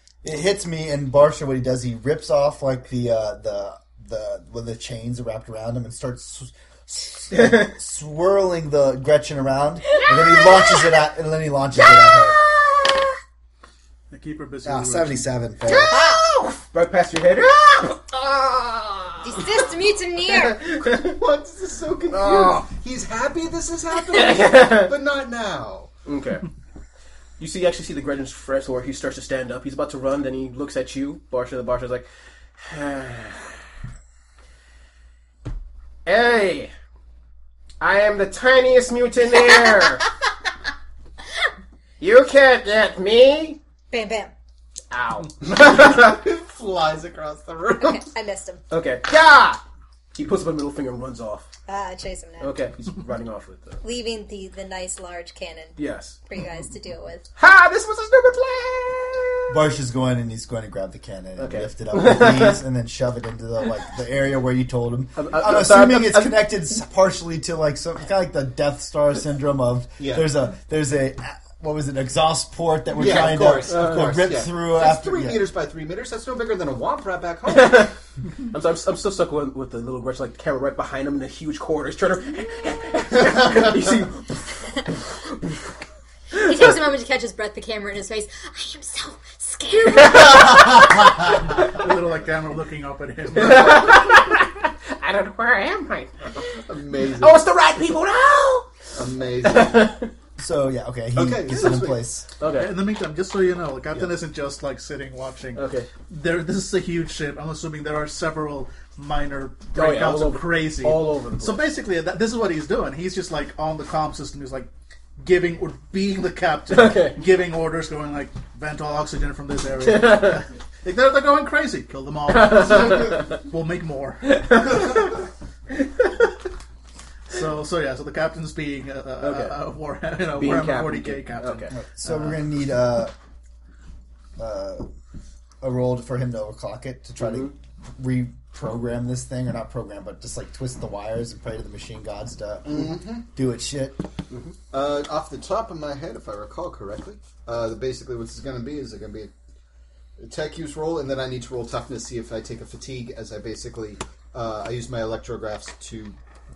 It hits me, and Barsha, what he does, he rips off like the uh, the the with the chains wrapped around him and starts s- s- swirling the Gretchin around, and then he launches it at, and then he launches it at her. The keeper busy. Ah, with- seventy-seven. fail. Right past your head. Desist, mutineer. What? This is so confused. Oh. He's happy this is happening, but not now. Okay. You see, actually see the Gretchin's fresh, or he starts to stand up. He's about to run, then he looks at you, Barsha. The Barsha's like, "Hey, I am the tiniest mutant mutineer. you can't get me." bam, bam. Ow. Flies across the room. Okay, I missed him. Okay. Yeah. He puts up a middle finger and runs off. Uh, I chase him now, Okay, he's running off with the. leaving the the nice large cannon Yes. for you guys to deal with. Ha! This was a stupid plan. Barsha's going, and he's going to grab the cannon and lift it up with these, and then shove it into the like the area where you told him. I'm, I'm- I'm sorry, assuming I'm- it's I'm- connected s- partially to like some kind of like the Death Star syndrome of Yeah. there's a there's a what was it exhaust port that we're Yeah, trying of course, to, of course. rip yeah. through That's after three yeah. meters by three meters. That's no bigger than a womp rat back home. I'm, sorry, I'm, I'm still stuck with, with the little Gretchin, like camera right behind him in a huge corridor. He's trying to. you see, He takes a moment to catch his breath, the camera in his face. I am so scared. A little like camera looking up at him. I don't know where I am right now. Amazing. Oh, it's the right people now. Amazing. So yeah, okay, he Okay, gets yeah, in sweet. place. Okay. In the meantime, just so you know, the captain isn't just like sitting watching. Okay. There, this is a huge ship. I'm assuming there are several minor Oh, breakouts yeah, all of over- crazy. all over the So place. basically, that, this is what he's doing. He's just like on the comm system. He's like giving or being the captain, Okay. giving orders, going like vent all oxygen from this area. like they're, they're going crazy. Kill them all. we'll make more. So so yeah. So the captain's being a, a, Okay. a, a war, you know, Being Warhammer captain. 40k captain. Okay. So we're gonna need uh, uh, a roll for him to overclock it to try to reprogram this thing, or not program, but just like twist the wires and pray to the machine gods to do its shit. Uh, off the top of my head, if I recall correctly, uh, basically what's this going to be is it going to be a tech use roll, and then I need to roll toughness, to see if I take a fatigue, as I basically uh, I use my electrografts to